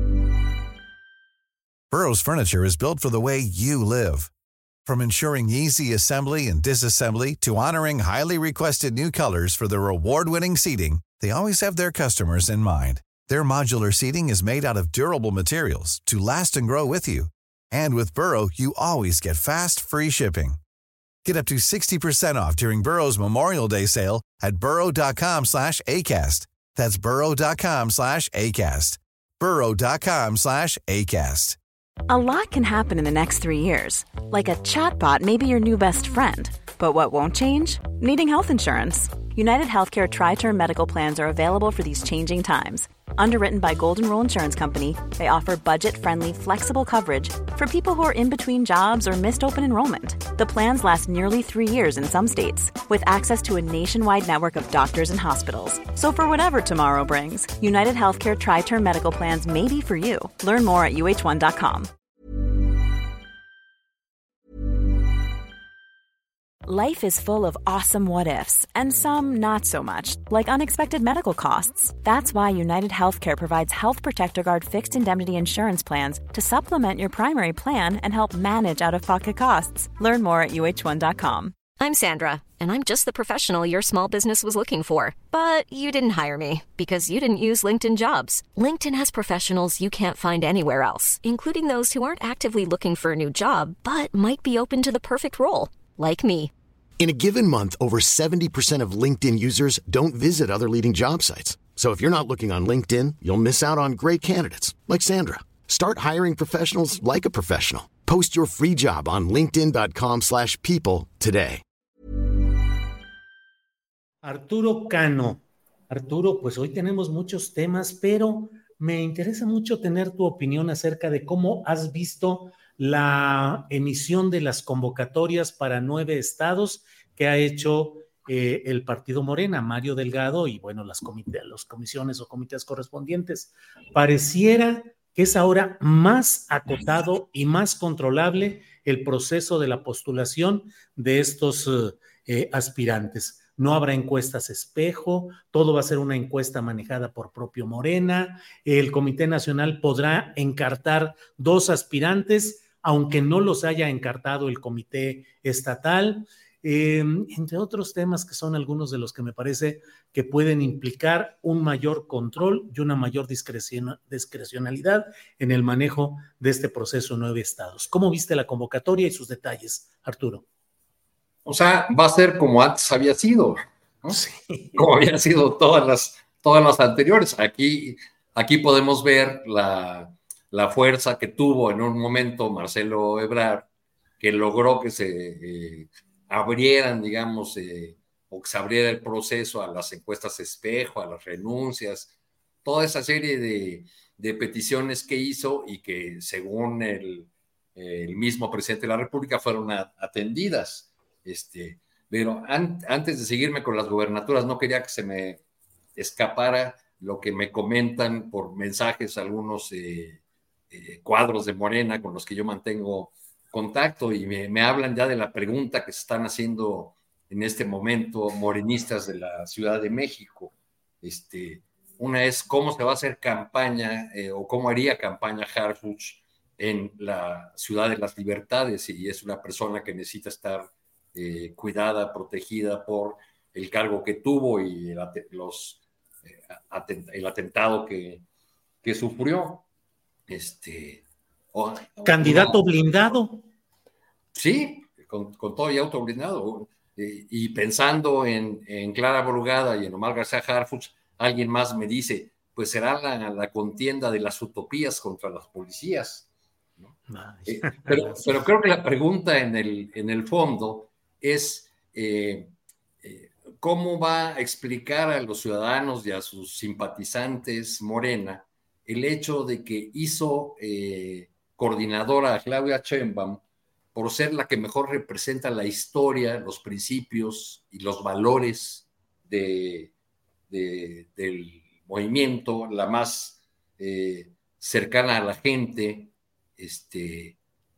Burroughs Furniture is built for the way you live. From ensuring easy assembly and disassembly to honoring highly requested new colors for their award-winning seating, they always have their customers in mind. Their modular seating is made out of durable materials to last and grow with you. And with Burrow, you always get fast, free shipping. Get up to 60% off during Burrow's Memorial Day sale at burrow.com slash ACAST. That's burrow.com slash ACAST. burrow.com slash ACAST. A lot can happen in the next three years. Like a chatbot may be your new best friend. But what won't change? Needing health insurance. United Healthcare Tri-Term Medical Plans are available for these changing times Underwritten by Golden Rule Insurance Company, they offer budget-friendly, flexible coverage for people who are in between jobs or missed open enrollment. The plans last nearly three years in some states, with access to a nationwide network of doctors and hospitals. So for whatever tomorrow brings, United Healthcare Tri-Term Medical Plans may be for you. Learn more at uh1.com. Life is full of awesome what ifs, and some not so much, like unexpected medical costs. That's why United Healthcare provides Health Protector Guard fixed indemnity insurance plans to supplement your primary plan and help manage out of pocket costs. Learn more at uh1.com. I'm Sandra, and I'm just the professional your small business was looking for. But you didn't hire me because you didn't use LinkedIn jobs. LinkedIn has professionals you can't find anywhere else, including those who aren't actively looking for a new job but might be open to the perfect role like me. In a given month, over 70% of LinkedIn users don't visit other leading job sites. So if you're not looking on LinkedIn, you'll miss out on great candidates like Sandra. Start hiring professionals like a professional. Post your free job on linkedin.com/people today. Arturo Cano. Arturo, pues hoy tenemos muchos temas, pero me interesa mucho tener tu opinión acerca de cómo has visto la emisión de las convocatorias para nueve estados que ha hecho eh, el partido Morena, Mario Delgado y bueno, las, las comisiones o comités correspondientes. Pareciera que es ahora más acotado y más controlable el proceso de la postulación de estos eh, aspirantes. No habrá encuestas espejo, todo va a ser una encuesta manejada por propio Morena. El Comité Nacional podrá encartar dos aspirantes aunque no los haya encartado el comité estatal, em, entre otros temas que son algunos de los que me parece que pueden implicar un mayor control y una mayor discrecionalidad en el manejo de este proceso nueve estados. ¿Cómo viste la convocatoria y sus detalles, Arturo? O sea, va a ser como antes había sido, sí. como habían sido todas las, todas las anteriores. Aquí, aquí podemos ver la, la fuerza que tuvo en un momento Marcelo Ebrard, que logró que se eh, abrieran, digamos, eh, o que se abriera el proceso a las encuestas espejo, a las renuncias, toda esa serie de, peticiones que hizo y que según el, mismo presidente de la República fueron atendidas. Este, pero antes de seguirme con las gobernaturas, no quería que se me escapara lo que me comentan por mensajes algunos eh, eh, cuadros de Morena con los que yo mantengo contacto y me, hablan ya de la pregunta que se están haciendo en este momento morenistas de la Ciudad de México. Este, una es cómo se va a hacer campaña eh, o cómo haría campaña Harfuch en la Ciudad de las Libertades y es una persona que necesita estar eh, cuidada, protegida por el cargo que tuvo y el, los, el atentado que, que sufrió. Este, Candidato blindado. Sí, con, todo y auto blindado. Y, pensando en, Clara Borugada y en Omar García Harfuch, alguien más me dice, pues será la, contienda de las utopías contra las policías. Eh, pero, creo que la pregunta en el, en el fondo es eh, eh, cómo va a explicar a los ciudadanos y a sus simpatizantes Morena el hecho de que hizo eh, coordinadora a Claudia Sheinbaum por ser la que mejor representa la historia, los principios y los valores de, del movimiento, la más eh, cercana a la gente, este,